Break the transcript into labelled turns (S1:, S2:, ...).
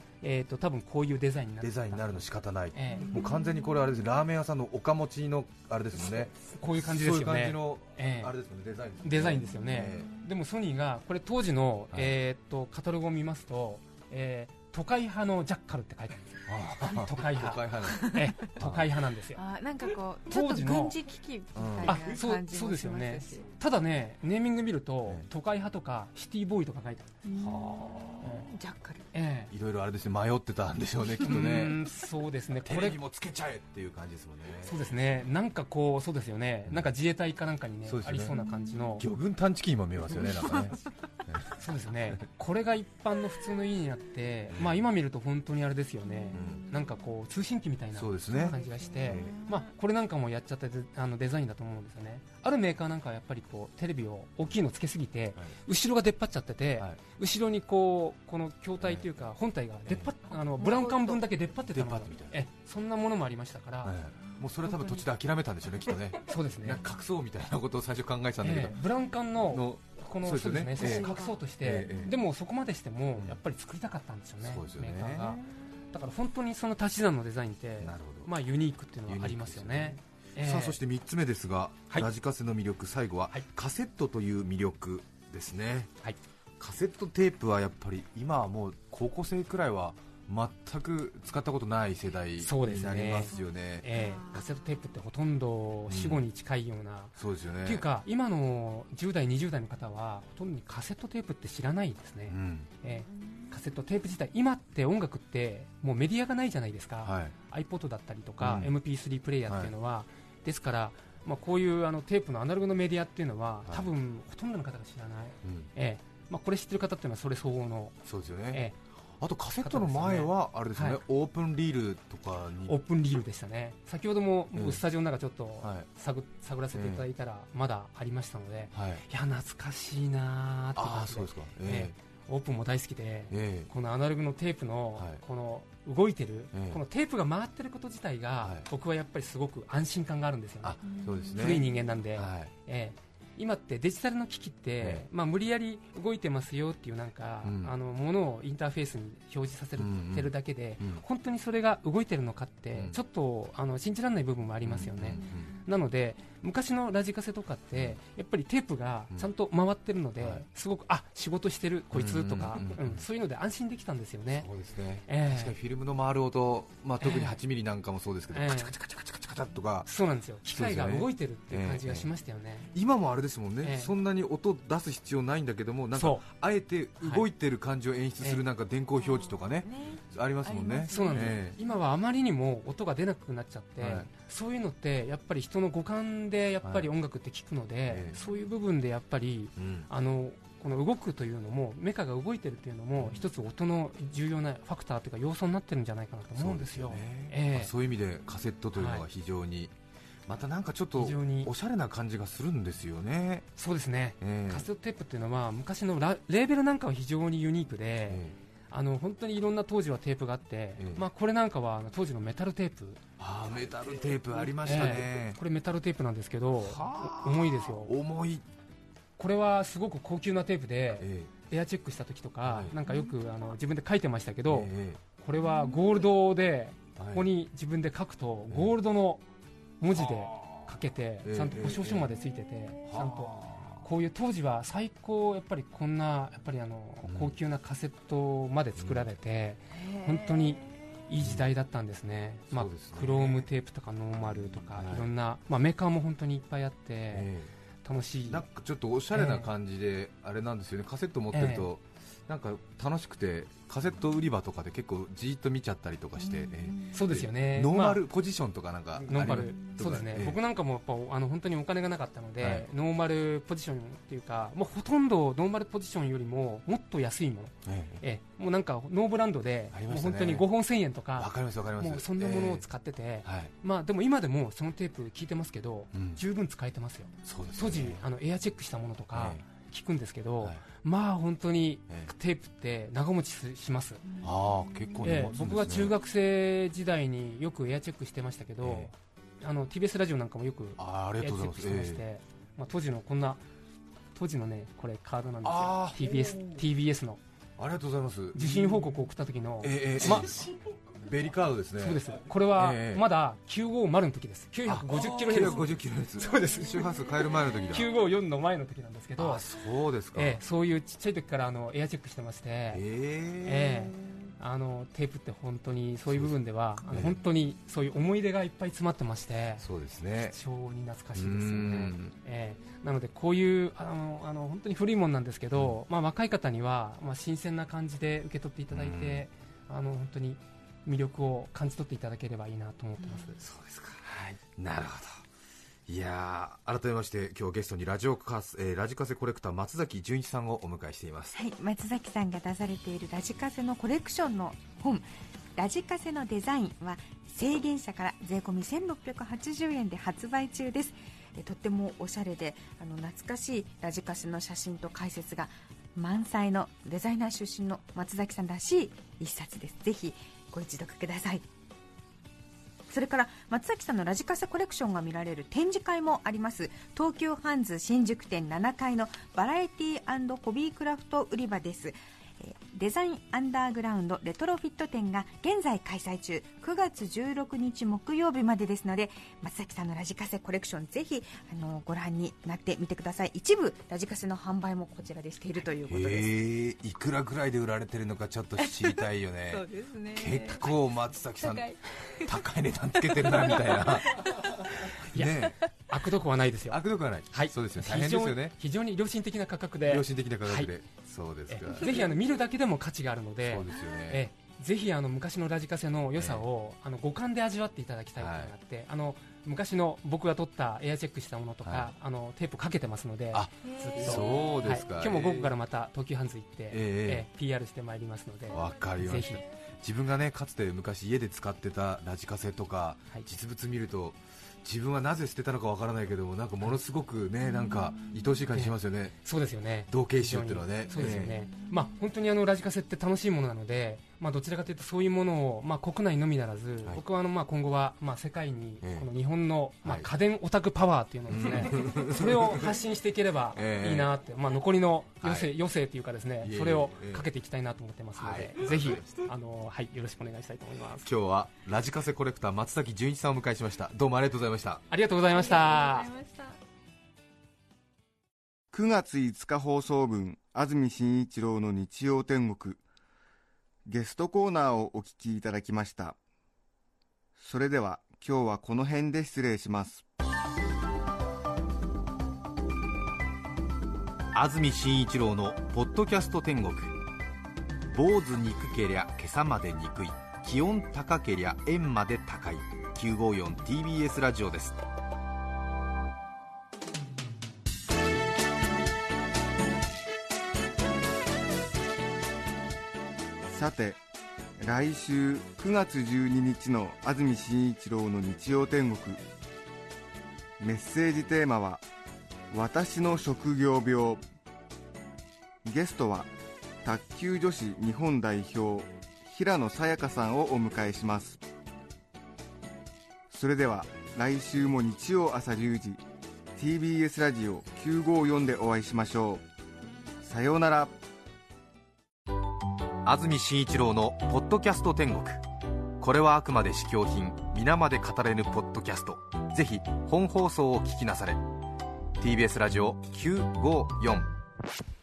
S1: えー、と多分こういうデザインに
S2: い、
S1: なっ
S2: デ
S1: て
S2: ザインになるの仕方ない、
S1: ええ
S2: もう完全にこれあれですラーメン屋さんのおかもちのあれですもんね
S1: こういう感じです
S2: そうい
S1: よ
S2: う感
S1: ね
S2: じの、
S1: ええ
S2: あれですもんねデザインですもんね
S1: デザインですよね、
S2: え
S1: でもソニーがこれ当時の、
S2: はい
S1: えー、とカタログを見ますと、えー都会派のジャッカルって書いてあ るん
S2: あ
S1: ですよ都 会
S2: 都
S1: 派
S2: 会派な
S1: ええ都会派なんですよ
S3: あなんかこうちょっと
S1: 当時の
S3: 軍事危機みたいな
S1: あ
S3: 感じ
S1: そう
S3: もし
S1: そう
S3: ま
S1: ですよね
S3: したした
S1: だねネーミング見ると、
S2: ええ
S1: 都会派とかシティボーイとか書いてある
S3: うんジャッカル
S1: ええ
S2: いろいろあれですね迷ってたんでしょうねきっと
S1: う
S2: ね
S1: んそうですねこ
S2: テレ
S1: れ
S2: ビもつけちゃえっていう感じですもんね
S1: そうですねなんかこうそうですよねなんか自衛隊かなんかにね
S2: そうです
S1: あ
S2: よね
S1: りそうな感じの
S2: 魚群探知機にも見えますよねなんかね
S1: そうですねこれが一般の普通の家になって、まあ、今見ると本当にあれですよね、なんかこう通信機みたいな
S2: そうですね
S1: 感じがして、
S2: え
S1: まあ、これなんかもやっちゃったデあのデザインだと思うんですよねあるメーカーなんかはやっぱりこうテレビを大きいのつけすぎて、後ろが出っ張っちゃってて、
S2: はい
S1: 後ろにこうこの筐体というか本体が出っ張っ、あのブラウン管分だけ出っ張ってたの
S2: 出っ張ってみたいな
S1: えそんなものもありましたから、
S2: ええもうそれは多分途中で諦めたんでしょうねきっとね
S1: そうですね
S2: なん、か隠そうみたいなことを最初考えてたんだけど、
S1: ええブラウン管の
S2: の
S1: この
S2: そうです
S1: そ
S2: よ
S1: うで
S2: ね
S1: すね
S2: ええ
S1: 写真を隠そうとして、
S2: ええ
S1: でもそこまでしても
S2: うん
S1: やっぱり作りたかったんですよね、
S2: そうですよね
S1: メーカーがだから本当にその足し算のデザインって
S2: なるほど
S1: まあ、ユニークっていうのはありますよねええ
S2: さあそして3つ目ですが、
S1: はい
S2: ラジカセの魅力最後は、
S1: はい
S2: カセットという魅力ですね
S1: はい
S2: カセットテープはやっぱり今はもう高校生くらいは全く使ったことない世代
S1: そうで
S2: に
S1: すね
S2: なりますよね
S1: ええカセットテープってほとんど死後に近いような、
S2: そうですよね
S1: っていうか今の10代20代の方はほとんどカセットテープって知らないですね、
S2: うん
S1: ええカセットテープ自体今って音楽ってもうメディアがないじゃないですか、
S2: はい
S1: iPod だったりとか、
S2: うん
S1: MP3 プレイヤーっていうのは、ですから、まあ、こういうあのテープのアナログのメディアっていうのは、
S2: はい
S1: 多分ほとんどの方が知らない、
S2: うん
S1: ええまあ、これ知ってる方っていうのはそれ相応の、
S2: そうですよね、
S1: え
S2: あとカセットの前はあれですよね、
S1: はい
S2: オープンリールとか
S1: え
S2: に
S1: オープンリールでしたね先ほども
S2: ええ
S1: 僕スタジオの中ちょっと
S2: はい
S1: 探,、探らせていただいたらまだありましたので、
S2: はい
S1: いや懐かしいなーって
S2: あ
S1: 感
S2: あ
S1: じ
S2: そうですか、
S1: ええオープンも大好きで、
S2: え
S1: このアナログのテープの
S2: はい
S1: この動いてる、
S2: ええ
S1: このテープが回ってること自体が
S2: はい
S1: 僕はやっぱりすごく安心感があるんですよね
S2: あ、そうですね
S1: 古い人間なんで、
S2: はい
S1: ええ今ってデジタルの機器って、
S2: ええ
S1: まあ、無理やり動いてますよっていうなんか、
S2: うん
S1: あのものをインターフェースに表示させる
S2: うんうん
S1: てるだけで、
S2: うん
S1: 本当にそれが動いてるのかって、
S2: うん
S1: ちょっとあの信じられない部分もありますよね。
S2: うんうん
S1: なので昔のラジカセとかって、やっぱりテープがちゃんと回ってるので、
S2: はい
S1: すごくあ仕事してるこいつとか、
S2: うんうんう
S1: うん
S2: うん
S1: んそういうので安心できたんですよね
S2: うん。そうですね
S1: ええ
S2: 確かにフィルムの回る音、まあ、特に
S1: ええ
S2: 8ミリなんかもそうですけど、
S1: ええ
S2: カチャカチャカチャカチャカチャカチャとか
S1: そうなんですよ機械
S2: そう
S1: が
S2: ですよね
S1: 動いてるっていう感じがしましたよね。
S2: 今もあれですもんね、
S1: ええ
S2: そんなに音出す必要ないんだけどもなんか
S1: そ
S2: あえて動いてる感じを演出す
S1: は
S2: る
S1: い
S2: なんか電光表示とかね、ありますも
S3: あ
S2: ん
S3: り
S2: ね
S3: ま
S1: そうなんです、
S2: ええ
S1: 今はあまりにも音が出なくなっちゃって、
S2: はい
S1: そういうのってやっぱり人の五感でやっぱり音楽って聞くので、
S2: ええ
S1: そういう部分でやっぱり
S2: うん
S1: あのこの動くというのもメカが動いてるというのも一つ音の重要なファクターというか要素になってるんじゃないかなと思うんですよ。
S2: そうね
S1: ええ
S2: まあそういう意味でカセットというのは非常に、またなんかちょっと
S1: 非常に
S2: おしゃれな感じがするんですよね、
S1: そうですね、
S2: ええ
S1: カセットテープっていうのは昔のラレーベルなんかは非常にユニークで、
S2: ええ
S1: あの本当にいろんな当時はテープがあって、
S2: え
S1: まあ、これなんかはあの当時のメタルテープ、
S2: ああメタルテープありましたね、
S1: これメタルテープなんですけど
S2: はあ
S1: 重いですよ
S2: 重い、
S1: これはすごく高級なテープで
S2: え
S1: エアチェックした時とか、
S2: ええ
S1: なんかよくあの自分で書いてましたけ
S2: え
S1: ど、
S2: え
S1: これはゴールドで
S2: えはい
S1: ここに自分で書くと
S2: ええ
S1: ゴールドの文字で書けて
S2: ええ
S1: ちゃんと保証書までついててちゃんと
S2: は
S1: こういう当時は最高やっぱりこんなやっぱりあの
S2: うん
S1: 高級なカセットまで作られて本当にいい時代だったんですね
S2: うん
S1: まあ
S2: そうですね
S1: クロームテープとかノーマルとか
S2: はい
S1: いろんなまあメーカーも本当にいっぱいあって
S2: え
S1: 楽し
S2: え
S1: い
S2: なんかちょっとおしゃれな感じで、あれなんですよねカセット持ってると、なんか楽しくてカセット売り場とかで結構じーっと見ちゃったりとかして、ええ
S1: そうですよね
S2: ノー
S1: ま
S2: マ
S1: あ
S2: ルポジションとかなんかあり
S1: ノーマ
S2: と
S1: ル
S2: か、
S1: そうですね、
S2: ええ
S1: 僕なんかもやっぱあの本当にお金がなかったので、
S2: はい
S1: ノーマルポジションっていうか、もうほとんどノーマルポジションよりももっと安いもの、
S2: ええ
S1: ええもうなんかノーブランドで、
S2: ありま
S1: もう
S2: したね
S1: 本当に5本1000円と
S2: わ
S1: か、
S2: かりますわかります
S1: もうそんなものを使ってて、
S2: ええはい、
S1: まあでも今でもそのテープ聞いてますけど、
S2: うん
S1: 十分使えてますよ、
S2: そうです
S1: 当
S2: よ
S1: 時
S2: ね、
S1: あのエアチェックしたものとか
S2: え
S1: 聞くんですけ
S2: え
S1: ど、
S2: はい
S1: まあ本当に
S2: ええ
S1: テープって長持ちすします。
S2: ああ結構ね、
S1: ええ僕は中学生時代によくエアチェックしてましたけど、
S2: え
S1: あの TBS ラジオなんかもよく
S2: あーありがとうございます
S1: チェックしてまして、
S2: え
S1: まあ、当時のこんな当時のねこれカードなん
S2: あ
S1: ですよ TBS, TBS の
S2: えありがとうございます
S1: 受信報告を送った時の、
S2: ええええ
S1: ま
S2: ベリカードですね
S1: そうですこれは
S2: ええ
S1: まだ950の時です950キロヘルツ
S2: 950キロですそうです 周波数変える前の時だ
S1: 954の前の時なんですけど
S2: あ、そうですか
S1: ええそういうちっちゃい時からあのエアチェックしてまして、
S2: え
S1: えあのテープって本当にそういう部分ではあ
S2: え
S1: の
S2: え
S1: 本当にそういう思い出がいっぱい詰まってまして
S2: そうですね
S1: 非常に懐かしいです
S2: う
S1: よね
S2: ん、
S1: ええなのでこういうあのあの本当に古いもんなんですけど、まあ、若い方には、まあ、新鮮な感じで受け取っていただいて、あの本当に魅力を感じ取っていただければいいなと思ってます、
S2: そうですか、なるほどいやー改めまして今日ゲストにラジオカス、えーラジカセコレクター松崎純一さんをお迎えしています
S4: はい、松崎さんが出されているラジカセのコレクションの本「ラジカセのデザイン」は制限者から税込み1680円で発売中ですえとってもおしゃれであの懐かしいラジカセの写真と解説が満載のデザイナー出身の松崎さんらしい一冊ですぜひご一読くださいそれから松崎さんのラジカセコレクションが見られる展示会もあります東急ハンズ新宿店7階のバラエティホビークラフト売り場ですえーデザインアンダーグラウンドレトロフィット展が現在開催中9月16日木曜日までですので松崎さんのラジカセコレクションぜひあのご覧になってみてください一部ラジカセの販売もこちらでしているという
S2: え
S4: ことです、
S2: ー、いくらぐらいで売られてるのかちょっと知りたいよ ね
S4: そうですね
S2: 結構松崎さん
S4: 高い
S2: 高い値段つけてるなみたい なねえ
S1: 悪どこはないですよ
S2: 悪毒はない、
S1: はい
S2: そうですよね大変ですよね
S1: 非常に非常に良心的な価格で
S2: 良心的な価格で、
S1: はい
S2: そうです
S1: え
S2: か
S1: えぜひあの見るだけでも価値があるので
S2: そうですよね、
S1: ええぜひあの昔のラジカセの良さを、あの五感で味わっていただきたいというのがあって、あの昔の僕が撮ったエアチェックしたものとか、
S2: は
S1: あのテープかけてますので
S2: あ
S1: ずっと
S2: そうですか
S1: はい今日も午後からまた東急ハンズ行って、え
S2: え
S1: え PR してまいりますので
S2: わかりました
S1: ぜ
S2: 自分がねかつて昔家で使ってたラジカセとか、
S1: はい
S2: 実物見ると自分はなぜ捨てたのかわからないけどもなんかものすごくねなんか愛しい感じしますよね
S1: そうですよね
S2: 同系種っていうのはね
S1: そうですよね、まあ、本当にあのラジカセって楽しいものなので、まあ、どちらかというとそういうものを、まあ、国内のみならず、
S2: はい
S1: 僕はあのまあ今後はまあ世界に
S2: ええ
S1: この日本のまあ
S2: はい
S1: 家電オタクパワーっていうのをです ね、それを発信していければ
S2: ええ
S1: いいなって、まあ、残りの余生,、
S2: はい
S1: 余生というかですね
S2: いえいえ
S1: それを
S2: ええ
S1: かけていきたいなと思ってますので、
S2: はい
S1: ぜひあの、はい、よろしくお願いしたいと思います
S2: 今日はラジカセコレクター松崎純一さんをお迎えしましたどうもありがとうございました
S1: ありがとうございまし
S3: あ
S1: た
S3: りがとうございました
S5: 9月5日放送分安住紳一郎の日曜天国ゲストコーナーをお聞きいただきましたそれでは今日はこの辺で失礼します
S2: 安住紳一郎の「ポッドキャスト天国」「坊主憎けりゃ今朝まで憎い気温高けりゃ円まで高い」954TBS ラジオです
S5: さて来週9月12日の安住紳一郎の日曜天国メッセージテーマは「私の職業病」ゲストは卓球女子日本代表平野早矢香さんをお迎えしますそれでは来週も日曜朝10時 TBS ラジオ954でお会いしましょうさようなら
S2: 安住紳一郎の「ポッドキャスト天国」これはあくまで試供品皆まで語れぬポッドキャストぜひ本放送を聞きなされ TBS ラジオ954
S6: 「ぼ